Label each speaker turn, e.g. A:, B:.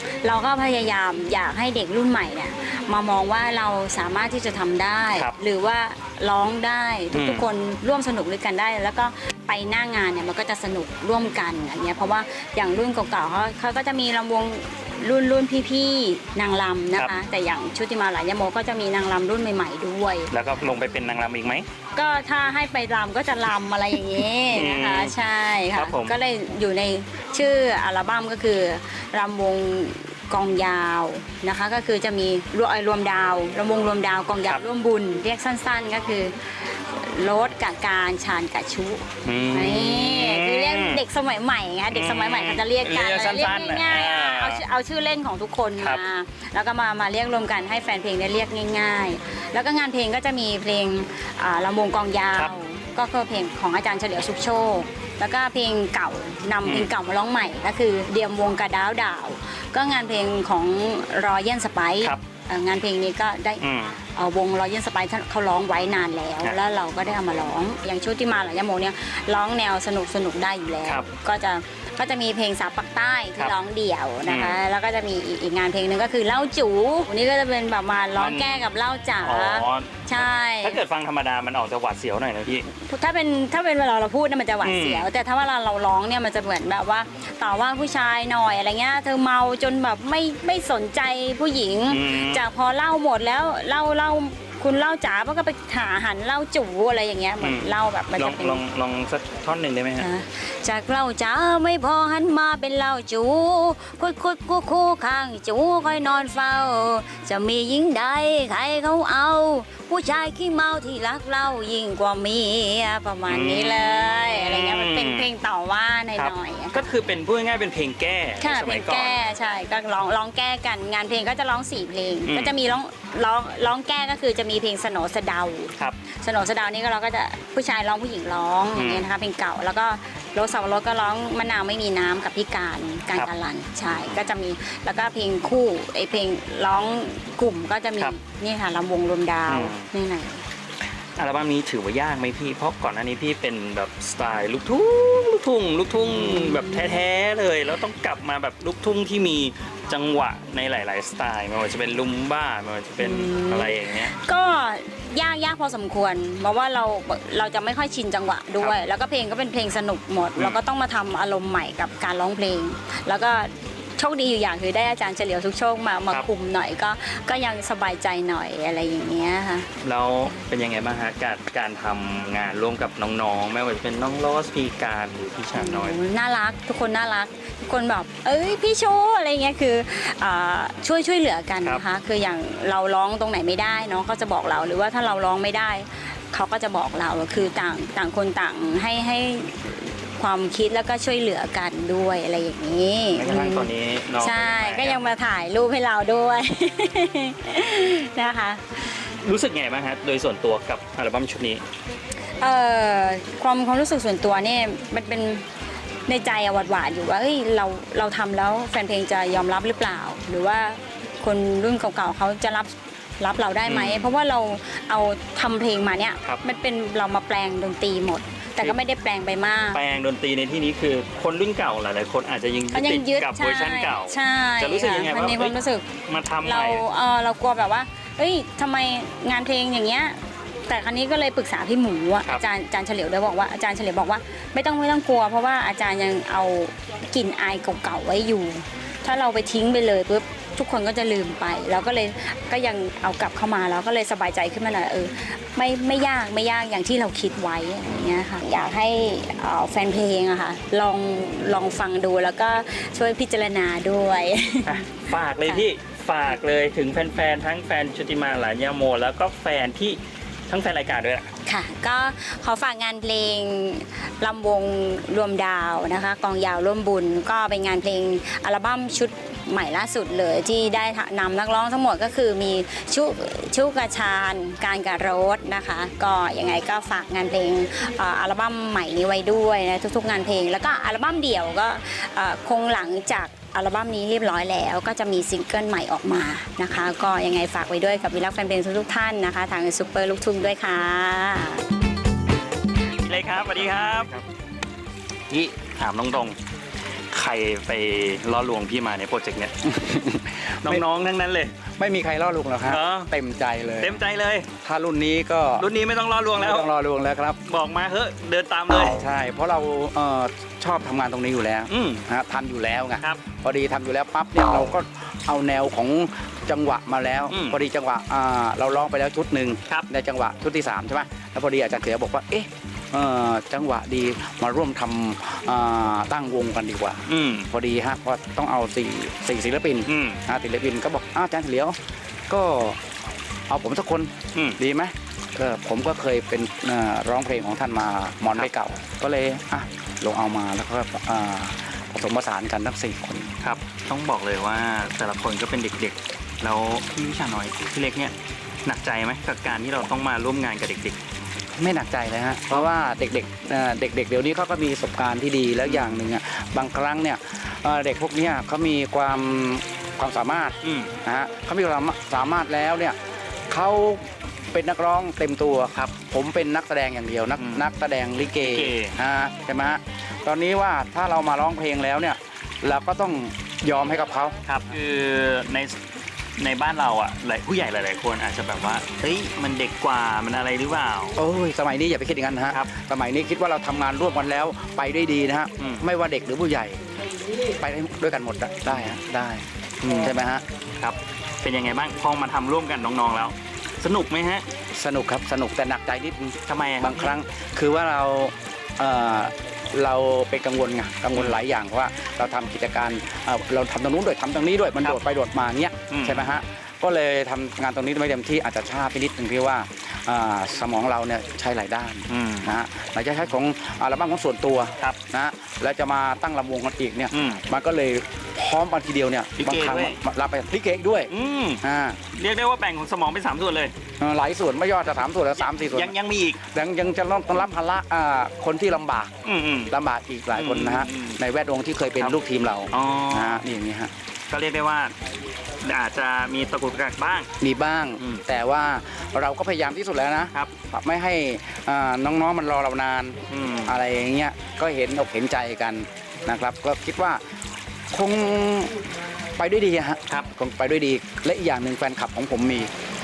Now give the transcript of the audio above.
A: เราก็พยายามอยากให้เด็กรุ่นใหม่เนี่ยมามองว่าเราสามารถที่จะทำได้
B: ครับ
A: หรือว่าร้องได้
B: อืม
A: ทุกๆคนร่วมสนุกด้วยกันได้ แล้วก็ไปหน้างานเนี่ยมันก็จะสนุกร่วมกันอย่างเงี้ยเพราะว่าอย่างรุ่นเก่าๆเขาเขาก็จะมีลำวงรุ่นรุ่นพี่ๆนางรำนะคะ แต่อย่างชุติมาหลายยโมก็จะมีนางรำรุ่นใหม่ ๆ ด้วย
B: แล้วก็ลงไปเป็นนางรำอีกไหม
A: ก็ถ้าให้ไปรำก็จะรำอะไรอย่างนี้นะคะ
B: อืม
A: ใช่
B: ครั
A: ค่ะ
B: บผม
A: ก็เลยอยู่ในชื่ออัลบั้มก็คือรำวง กองยาวนะคะ ก็คือจะมีรวมรวมดาวรำวงรวมดาวกองยาวร่วมบุญ เรียกสั้นๆ ก็คือโรดกับการชานกับชุ
B: อืม
A: นี่คือเรียกเด็กสมัยใหม่ไงเด็กสมัยใหม่เขาจะเรียกกัน
B: เรียกสั้นๆ
A: ง่ายๆ
B: อ่า
A: เอาชื่อเอาชื่อเล่นของทุกคน
B: ครั
A: มา
B: บ
A: แล้วก็มามาเรียกรวมกันให้แฟนเพลงได้เรียกง่าย ๆ แล้วก็งานเพลงก็จะมีเพลงอ่าลำวงกองยา
B: ครั
A: ว
B: บ
A: ก็คือเพลงของอาจารย์เฉลียวสุขโชค แล้วก็เพลงเก่านำเพลง
B: อืม
A: เก่ามาร้องใหม่ ก็คือเดียมวงกระดาวดาว ก็งานเพลงของรอยันสไป
B: ครับ
A: งานเพลงนี้ก็ได้
B: อืม
A: เอ่อวงรอยันสไปท่านเขาร้องไว้นานแล้ว
B: ครับ
A: แล้วเราก็ได้เอามาร้อง อย่างชุดที่มาหลายยโมเนี่ยร้องแนวสนุกสนุกได้อยู่แล้ว
B: ครับ
A: ก็จะ ก็จะมีเพลงสาวปักใต้
B: ค
A: ที่
B: รับ
A: ร้องเดี่ยวนะคะ
B: อืม
A: แล้วก็จะมีอีกอีกงานเพลงหนึ่งก็คือเล่าจูอันนี้ก็จะเป็นแบบมาร้อง
B: มัน
A: แก้กับเล่าจ๋า
B: อ๋อ
A: ใช่
B: ถ้าเกิดฟังธรรมดามันออกจะหวาดเสียวหน่อยนะพี่
A: ถ้าเป็นถ้าเป็นเวลาเราพูดเนี่ยมันจะหวาดเสียว แต่ถ้าเวลาเราร้องเนี่ยมันจะเหมือนแบบว่าต่อว่าผู้ชายหน่อยอะไรเงี้ยเธอเมาจนแบบไม่ไม่สนใจผู้หญิง
B: อืม
A: จากพอเล่าหมดแล้วเล่าเล่า คุณเล่าจ๋ามันก็ไปหาหันเล่าจูอะไรอย่างเงี้ยเหมือน
B: อืม
A: เล่าแบบมัน
B: ลอ
A: จะ
B: ง
A: เป็น
B: ลองลองสักท่อนหนึ่งได้ไหมฮะ
A: นะจากเล่าจ๋าไม่พอหันมาเป็นเล่าจูคุดคุดคู่คู่ข้างจูคอยนอนเฝ้า จะมีหญิงใดใครเขาเอา ผู้ชายขี้เมาที่รักเรายิ่งกว่าเมียประมาณนี้เลยอะไรเงี้ยมันเป็นเพลงต่อว่าห
B: ครับ
A: น่อยๆอะ
B: ก็คือเป็นพูดง่ายๆเป็นเพลงแก้
A: ค่ะ
B: ส
A: เพล
B: มัย
A: ง
B: ก่อน
A: แก้ใช่ก็ร้องร้องแก้กันงานเพลงก็จะร้องสี่เพลง
B: อืม
A: ก็จะมีร้องร้องร้องแก้ก็คือจะมีเพลงสโนสะเดา
B: ครับ
A: สโนสะเดานี่ก็เราก็จะผู้ชายร้องผู้หญิงร้อง
B: อืม
A: อย่างเงี้ยนะคะเพลงเก่าแล้วก็โรสาวรสก็ร้องมะนาวไม่มีน้ำกับพี่การการ
B: ครับ
A: กาลันใช่ก็จะมีแล้วก็เพลงคู่ไอเพลงร้องกลุ่มก็จะมี
B: ครับ
A: นี่ค่ะลำวงรวมดาว
B: อืม
A: นี่ไหน
B: อั ลบั้มนี้ถือว่ายากไหมพี่ เพราะก่อนหน้านี้พี่เป็นแบบสไตล์ลูกทุ่งลูกทุ่งลูกทุ่งแบบแท้ๆเลย แล้วต้องกลับมาแบบลูกทุ่งที่มีจังหวะในหลาย ๆ สไตล์ไม่ว่าจะเป็นลุมบ้าไม่ว่าจะเป็นอะไรอย่างเงี้ย
A: ก็ยากยากพอสมควร เพราะว่าเราเราจะไม่ค่อยชินจังหวะด้วย
B: ครับ
A: แล้วก็เพลงก็เป็นเพลงสนุกหมด
B: อืม
A: เราก็ต้องมาทำอารมณ์ใหม่กับการร้องเพลง แล้วก็ โชคดีอยู่อย่างคือได้อาจารย์เฉลียวทุกโชคมามาคุมหน่อยก็ก็ยังสบายใจหน่อยอะไรอย่างเงี้ยค่ะ
B: แล้วเป็นยังไงบ้างฮะการการทำงานร่วมกับน้องๆ ไม่ว่าจะเป็นน้องโรสพีการหรือพี่ชาน้อย
A: โอ้น่ารักทุกคนน่ารัก ทุกคนแบบเอ้ยพี่โชว์อะไรเงี้ยคืออาช่วยช่วยเหลือกันนะคะ คืออย่างเราร้องตรงไหนไม่ได้น้องเขาจะบอกเราหรือว่าถ้าเราร้องไม่ได้ เขาก็จะบอกเราคือต่างต่างคนต่างให้ให้ ความคิดแล้วก็ช่วยเหลือกันด้วยอะไรอย่างนี้
B: แม้กระทั่งตอนนี้น้อง
A: ใช่
B: เป็น
A: ก็
B: ไง
A: ยังมาถ่ายรูปให้เราด้วย นะคะ
B: รู้สึกไงบ้างฮะโดยส่วนตัวกับอัลบั้มชุดนี้
A: เอ่อความความรู้สึกส่วนตัวเนี่ยมันเป็นในใจอะหวาดหวาดๆอยู่ว่าเอ้ยเราเราทำแล้วแฟนเพลงจะยอมรับหรือเปล่า หรือว่าคนรุ่นเก่าๆเขาจะรับรับเราได้ไหม
B: อืม
A: เพราะว่าเราเอาทำเพลงมาเนี่ย
B: ครับ
A: มันเป็นเรามาแปลงดนตรีหมด แต่ก็ไม่ได้แปลงไปมาก
B: แปลงดนตรีในที่นี้คือคนรุ่นเก่าหลายๆคนอาจจะยัง
A: มันยั
B: ติ
A: ง
B: ด
A: ยึด
B: กับ
A: ใช่
B: เวอร์ชันเก่า
A: ใช่
B: จะรู้สึกยังไง
A: ค่ะมัน
B: ว่า
A: มีความรู้สึก
B: มาทำให
A: เรา
B: ม่
A: เออเรากลัวแบบว่าเฮ้ยทำไมงานเพลงอย่างเงี้ย แต่ครั้นี้ก็เลยปรึกษาพี่หมูอะ
B: ครับ
A: อาจารย์อาจารย์เฉลียวด้วยบอกว่าอาจารย์เฉลียวบอกว่า ไม่ต้องไม่ต้องกลัว เพราะว่าอาจารย์ยังเอากลิ่นอายเก่าๆไว้อยู่ ถ้าเราไปทิ้งไปเลยปุ๊บ ทุกคนก็จะลืมไปเราก็เลยก็ยังเอากลับเข้ามาแล้วก็เลยสบายใจขึ้นมาหน่อยเออไม่ไม่ยากไม่ยากอย่างที่เราคิดไว้อย่างเงี้ยค่ะอยากให้แฟนเพลงอะค่ะลองลองฟังดูแล้วก็ช่วยพิจารณาด้วย
B: ฝากเลยพี่ฝากเลยถึงแฟนๆทั้งแฟนชุติมาหลานยาโม แล้วก็แฟนที่ ทั้งแฟนรายการด้วยล่ะ
A: ค่ะ ก็ขอฝากงานเพลงลำวงรวมดาวนะคะกองยาวร่วมบุญ ก็เป็นงานเพลงอัลบั้มชุดใหม่ล่าสุดเลยที่ได้นำนักร้องทั้งหมดก็คือมีชุชุกระชาญการกระโรดนะคะ ก็ยังไงก็ฝากงานเพลงเอ่ออัลบั้มใหม่นี้ไว้ด้วยนะทุกๆ งานเพลง แล้วก็อัลบั้มเดี่ยวก็เอ่อคงหลังจาก อัลบั้มนี้เรียบร้อยแล้วก็จะมีซิงเกิลใหม่ออกมานะคะ ก็ยังไงฝากไว้ด้วยกับวิลลักแฟนเพลงทุกๆท่านนะคะ ทางซูเปอร์ลูกทุ่งด้วยค่ะ
B: เลยครับสวัสดีครับพี่ถามตรงๆ ใครรไปล่อลวงพี่มาในโปรเจกต์เนี้ย น้องๆทั้งนั้นเลย
C: ไม่มีใครล่อลวงหรอกครับ
B: เหรอ
C: เต็มใจเลย
B: เต็มใจเลย
C: ถ้ารุ่นนี้ก็
B: รุ่นนี้ไม่ต้องล่อลวง
C: ไม่
B: แล้ว
C: ต้องรอลวงแล้วครับ
B: บอกมาเฮ้ยเดินตามเลย
C: ใช่ เพราะเราเอ่อชอบทำงานตรงนี้อยู่แล้ว
B: อืม
C: นะฮะทำอยู่แล้วไง
B: ครับ
C: พอดีทำอยู่แล้วปั๊บเนี่ยเราก็เอาแนวของจังหวะมาแล้ว
B: อืม
C: พอดีจังหวะอ่าเราร้องไปแล้วชุดหนึ่ง
B: ครับ
C: ในจังหวะชุดที่สามใช่ไหมแล้วพอดีอาจารย์เสือบอกว่าเอ๊ะเอ่อ จังหวะดีมาร่วมทำอ่าตั้งวงกันดีกว่า
B: อืม
C: พอดีฮะเพราะต้องเอาสี่สี่ศิลปิน
B: อืม
C: อ่าศิลปินก็บอกอ้าวอาจารย์เฉลียว ก็เอาผมสักคน
B: อืม
C: ดีไหมก็ผมก็เคยเป็นเอ่อร้องเพลงของท่านมาหมอนไม่เก่า ก็เลยอะลงเอามาแล้วก็อ่าผสมผสานกันทั้งสี่คน
B: ครับ ต้องบอกเลยว่าแต่ละคนก็เป็นเด็กๆ แล้วพี่วิชาน้อยพี่เล็กเนี่ยหนักใจไหมกับการที่เราต้องมาร่วมงานกับเด็ก
C: ไม่หนักใจเลยฮะเพราะว่าเด็กๆเอ่อเด็ก ๆ เดี๋ยวนี้เขาก็มีประสบการณ์ที่ดีแล้วอย่างหนึ่งอะบางครั้งเนี่ยเอ่อเด็กพวกเนี้ยเขามีความความสามารถ
B: ๆอืม
C: นะฮะเขามีความสามารถแล้วเนี่ยเขาเป็นนักร้องเต็มตัว
B: ครับ
C: ผมเป็นนักแสดงอย่างเดียว นัก
B: อืม
C: นักแสดงลิเก
B: ลิเก
C: ฮะใช่ไหมฮะตอนนี้ว่าถ้าเรามาร้องเพลงแล้วเนี่ยเราก็ต้องยอมให้กับเขา
B: ครับคือใน ในบ้านเราอะหลายผู้ใหญ่หลาย ๆ คนอาจจะแบบว่าเฮ้ยมันเด็กกว่ามันอะไรหรือเปล่า
C: โอ้ยสมัยนี้อย่าไปคิดอย่างนั้นนะฮะ
B: ครับ
C: สมัยนี้คิดว่าเราทำงานร่วมกันแล้วไปได้ดีนะฮะ
B: อืม
C: ไม่ว่าเด็กหรือผู้ใหญ่ ไปได้ด้วยกันหมดอะได้ฮะได้ใช่ไหมฮะ
B: ครับ เป็นยังไงบ้างพอมาทำร่วมกันน้อง ๆ แล้ว สนุกไหมฮะ
C: สนุกครับสนุกแต่หนักใจนิดนึง
B: ทำไมอะ
C: บางครั้งคือว่าเราเอ่อ เราเป็นกังวลไงกังวลหลายอย่างเพราะว่าเราทำกิจการเอ่อเราทำตรงนู้นด้วยทำตรงนี้ด้วยมันโดดไปโดดมาเงี้ย
B: อืม
C: ใช่ไหมฮะ ก็เลยทำงานตรงนี้ไม่เต็มที่อาจจะช้าไปนิดนึงที่ว่าอ่าสมองเราเนี่ยใช้หลายด้าน
B: อืม
C: นะฮะหลายจะใช้ของอัลบั้มของส่วนตัว
B: ครับ
C: นะฮะแล้วจะมาตั้งลำวงกันอีกเนี่ย
B: อืม
C: มันก็เลยพร้อมกันทีเดียวเนี่ย
B: ลิเก
C: บางครั้ง
B: ด้วย
C: รับไปลิเกอีกด้วย
B: อืม
C: อ่า
B: เรียกได้ว่าแบ่งของสมองเป็นสามส่วนเลย
C: เอ่อหลายส่วนไม่ยอดจะสามส่วนแล้วสามสี่ส่วน
B: ยังยังมีอีก
C: ยังยังจะต้องต้องรับภาระอ่าคนที่ลำบาก
B: อืมอืม
C: ลำบากอีกหลายคนนะฮะ
B: อืม
C: ในแวดวงที่เคยเป็น
B: ครับ
C: ลูกทีมเรา
B: อ๋อ
C: นะฮะนี่อย่างนี้ฮะ
B: ก็เรียกได้ว่า อาจจะมีตะกุกตะกักบ้าง
C: มีบ้าง
B: อืม
C: แต่ว่าเราก็พยายามที่สุดแล้วนะครับ ไม่ให้อ่าน้องๆมันรอเรานาน
B: อืม
C: อะไรอย่างเงี้ยก็เห็นอกเห็นใจกันนะครับ ก็คิดว่าคงไปด้วยดีอะฮะ
B: ครับ
C: คงไปด้วยดีและอีกอย่างหนึ่งแฟนคลับของผมมี